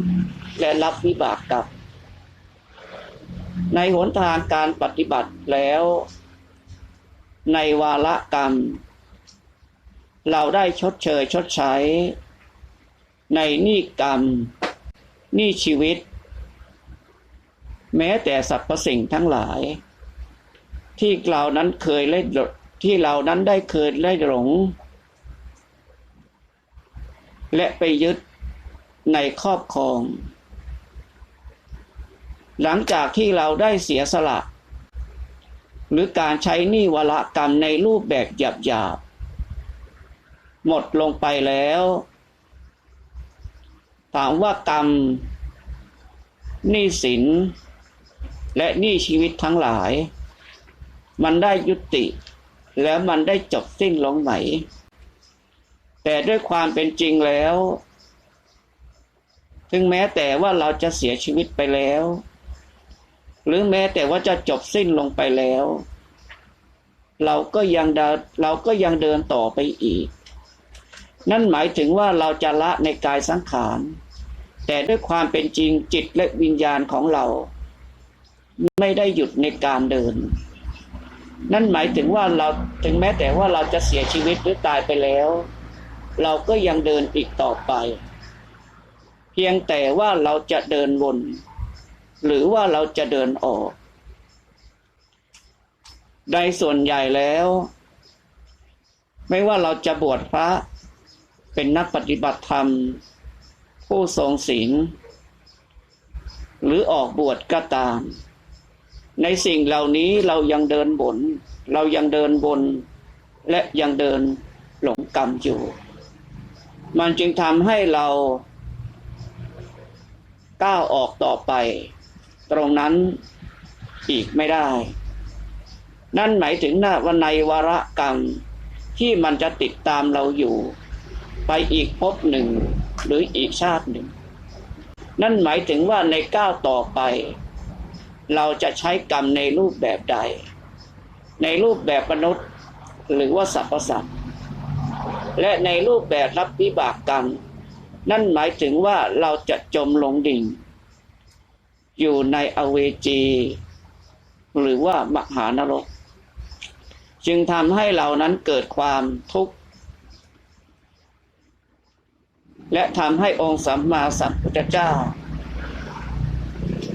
และรับวิบากกรรมในหนทางการปฏิบัติแล้ว ในวาระกรรม เราได้ชดเชยชดใช้ ในนี้กรรม นี้ชีวิต แม้แต่สรรพสิ่งทั้งหลาย ที่เรานั้นเคยเล่นที่เรานั้นได้เคยได้หลง และไปยึดในครอบครอง หลังจากที่เราได้เสียสละ หรือการใช้หนี้วรกรรมในรูปแบบหยาบๆ หมดลงไปแล้ว ถามว่ากรรมหนี้สิน และหนี้ชีวิตทั้งหลาย มันได้ยุติแล้วมันได้จบสิ้นลงไหม แต่ด้วยความเป็นจริงแล้ว ถึงแม้แต่ว่าเราจะเสียชีวิตไปแล้ว หรือแม้แต่ว่าจะจบสิ้นลงไปแล้ว เราก็ยังเดินเราก็ยังเดินต่อไปอีก นั่นหมายถึงว่าเราจะละในกายสังขาร แต่ด้วยความเป็นจริงจิตและวิญญาณของเรา ไม่ได้หยุดในการเดิน นั่นหมายถึงว่าเราถึงแม้แต่ว่าเราจะเสียชีวิตหรือตายไปแล้ว เราก็ยังเดินอีกต่อไป เพียงแต่ว่าเราจะเดินวน หรือว่าเราจะเดินออก ในส่วนใหญ่แล้ว ไม่ว่าเราจะบวชพระ เป็นนักปฏิบัติธรรม ผู้ทรงศีลหรือออกบวชก็ตาม ในสิ่งเหล่านี้เรายังเดินบน เรายังเดินบน และยังเดินหลงกรรมอยู่ มันจึงทำให้เราก้าวออกต่อไป ตรงนั้นอีกไม่ได้ นั่นหมายถึงหน้าวันในวาระกรรมที่มันจะติดตามเราอยู่ ไปอีกภพหนึ่งหรืออีกชาติหนึ่ง นั่นหมายถึงว่าในก้าวต่อไป เราจะใช้กรรมในรูปแบบใด ในรูปแบบมนุษย์หรือว่าสรรพสัตว์และในรูปแบบรับวิบากกรรม นั่นหมายถึงว่าเราจะจมลงดิ่ง อยู่ในอเวจี หรือว่ามหานรก จึงทำให้เรานั้นเกิดความทุกข์ และทำให้องค์สัมมาสัมพุทธเจ้า